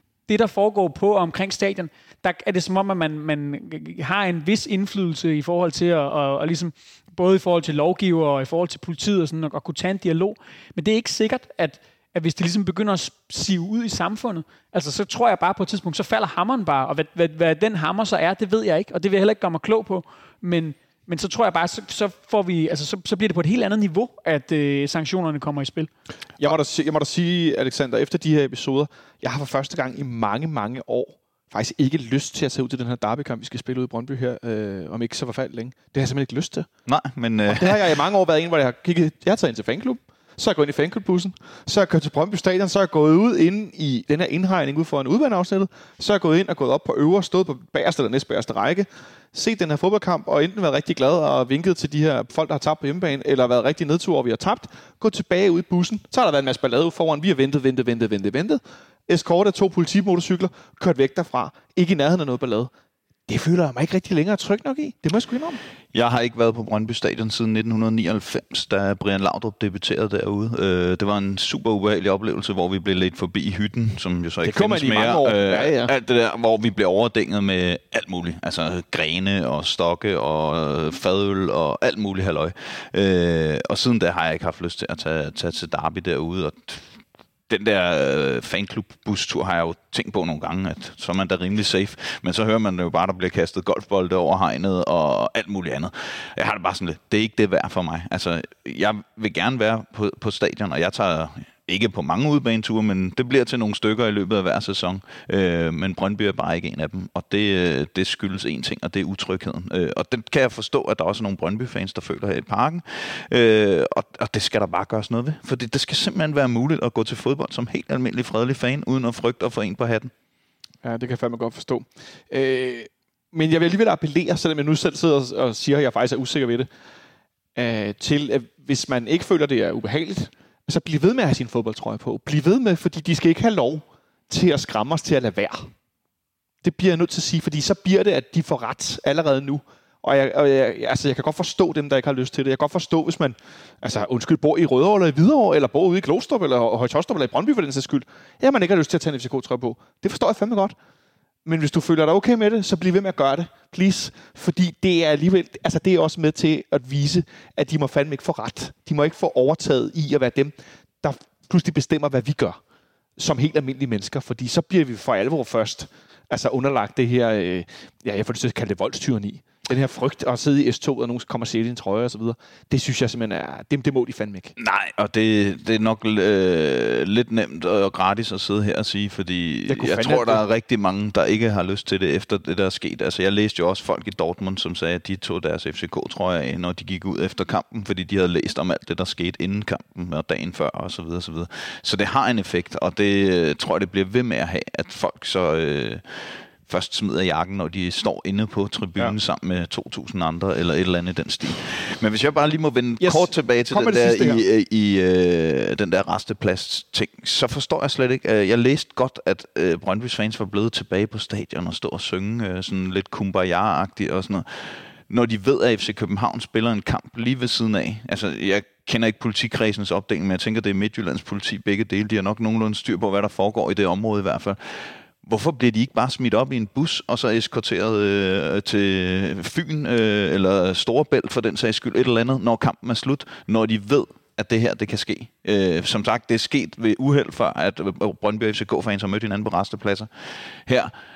Det, der foregår på og omkring stadion, der er det som om, at man, man har en vis indflydelse i forhold til at, og, og ligesom, både i forhold til lovgiver og i forhold til politiet og sådan, og, at kunne tage en dialog. Men det er ikke sikkert, at, at hvis det ligesom begynder at sive ud i samfundet, altså så tror jeg bare på et tidspunkt, så falder hammeren bare, og hvad, hvad, hvad den hammer så er, det ved jeg ikke, og det vil jeg heller ikke gøre mig klog på, men, men så tror jeg bare, så, så, får vi, altså, så, så bliver det på et helt andet niveau, at øh, sanktionerne kommer i spil. Jeg må, da, jeg må da sige, Alexander, efter de her episoder, jeg har for første gang i mange, mange år faktisk ikke lyst til at tage ud til den her derbykamp, vi skal spille ud i Brøndby her, øh, om ikke så forfærdeligt længe. Det har jeg simpelthen ikke lyst til. Nej, men... Øh... Og det har jeg i mange år været en, hvor jeg har kigget... Jeg har taget ind til fanklub, så er jeg gået ind i fanklubbussen, så er jeg kørt til Brøndby Stadion, så er jeg gået ud ind i den her indhegning ud for en udbaneafsnittet, så er jeg gået ind og gået op på øvre, stået på bagerste eller næstbagerste række, set den her fodboldkamp, og enten været rigtig glad og vinket til de her folk, der har tabt på hjemmebane, eller været rigtig nedtur, og vi har tabt, gå tilbage ud i bussen, så har der været en masse ballade foran, vi har ventet, ventet, ventet, ventet, ventet, eskort af to politimotorcykler, kørt væk derfra, ikke i nærheden af noget ballade det føler jeg mig ikke rigtig længere tryg nok i. Det må jeg sgu indrømme. Jeg har ikke været på Brøndby Stadion siden 1999, da Brian Laudrup debuterede derude. Øh, det var en super ubehagelig oplevelse, hvor vi blev lidt forbi hytten, som jo så ikke det findes mere. Øh, ja, ja. Alt det der, hvor vi blev overdænget med alt muligt. Altså grene og stokke og fadøl og alt muligt halløj. Øh, og siden da har jeg ikke haft lyst til at tage, tage til Derby derude, og den der øh, fanklub-bustur har jeg jo tænkt på nogle gange, at så er man da rimelig safe. Men så hører man jo bare, der bliver kastet golfbolde over hegnet og alt muligt andet. Jeg har det bare sådan lidt, det er ikke det værd for mig. Altså, jeg vil gerne være på, på stadion, og jeg tager ikke på mange udbaneture, men det bliver til nogle stykker i løbet af hver sæson. Øh, men Brøndby er bare ikke en af dem, og det, øh, det skyldes en ting, og det er utrygheden. Øh, og det kan jeg forstå, at der også er nogle Brøndby-fans, der føler her i parken, øh, og, og det skal der bare gøres noget ved. For det, det skal simpelthen være muligt at gå til fodbold som helt almindelig fredelig fan, uden at frygte at få en på hatten. Ja, det kan jeg fandme godt forstå. Øh, men jeg vil alligevel appellere, selvom jeg nu selv sidder og siger, at jeg faktisk er usikker ved det, øh, til at hvis man ikke føler, det er ubehageligt, så bliv ved med at have sin fodboldtrøje på. Bliv ved med, fordi de skal ikke have lov til at skræmme os til at lade være. Det bliver jeg nødt til at sige, fordi så bliver det, at de får ret allerede nu. Og jeg, og jeg, altså, jeg kan godt forstå dem, der ikke har lyst til det. Jeg kan godt forstå, hvis man altså, undskyld, bor i Rødovre eller i Hvidovre, eller bor ude i Glostrup, eller Højtostrup, eller i Brøndby for den sags skyld. Ja, man ikke har lyst til at tage en FCK-trøje på. Det forstår jeg fandme godt. Men hvis du føler dig okay med det, så bliv ved med at gøre det. Please. Fordi det er alligevel, altså det er også med til at vise, at de må fandme ikke få ret. De må ikke få overtaget i at være dem, der pludselig bestemmer, hvad vi gør som helt almindelige mennesker. Fordi så bliver vi for alvor først altså underlagt det her, øh, ja, jeg får det til at kalde det voldstyreni den her frygt at sidde i S2, og nogen kommer og se din trøje og så videre, det synes jeg simpelthen er, det, det må de fandme ikke. Nej, og det, det er nok øh, lidt nemt og gratis at sidde her og sige, fordi jeg, jeg tror, der er rigtig mange, der ikke har lyst til det efter det, der er sket. Altså, jeg læste jo også folk i Dortmund, som sagde, at de tog deres FCK-trøje af, når de gik ud efter kampen, fordi de havde læst om alt det, der skete inden kampen og dagen før og så videre, så videre. Så det har en effekt, og det øh, tror jeg, det bliver ved med at have, at folk så... Øh, først smider jakken, når de står inde på tribunen ja. sammen med 2.000 andre, eller et eller andet i den stil. Men hvis jeg bare lige må vende yes. kort tilbage til den der, i, i, i øh, den der resteplads-ting, så forstår jeg slet ikke. Øh, jeg læste godt, at øh, Brøndby's fans var blevet tilbage på stadion og stod og synge øh, sådan lidt kumbaya-agtigt og sådan noget når de ved, at FC København spiller en kamp lige ved siden af. Altså, jeg kender ikke politikredsens opdeling, men jeg tænker, det er Midtjyllands politi begge dele. De har nok nogenlunde styr på, hvad der foregår i det område i hvert fald. Hvorfor bliver de ikke bare smidt op i en bus, og så eskorteret øh, til Fyn øh, eller Storebælt for den sags skyld, et eller andet, når kampen er slut, når de ved, at det her det kan ske. Øh, som sagt, det er sket ved uheld for, at Brøndby FCK-fans har mødt hinanden på restepladser. Her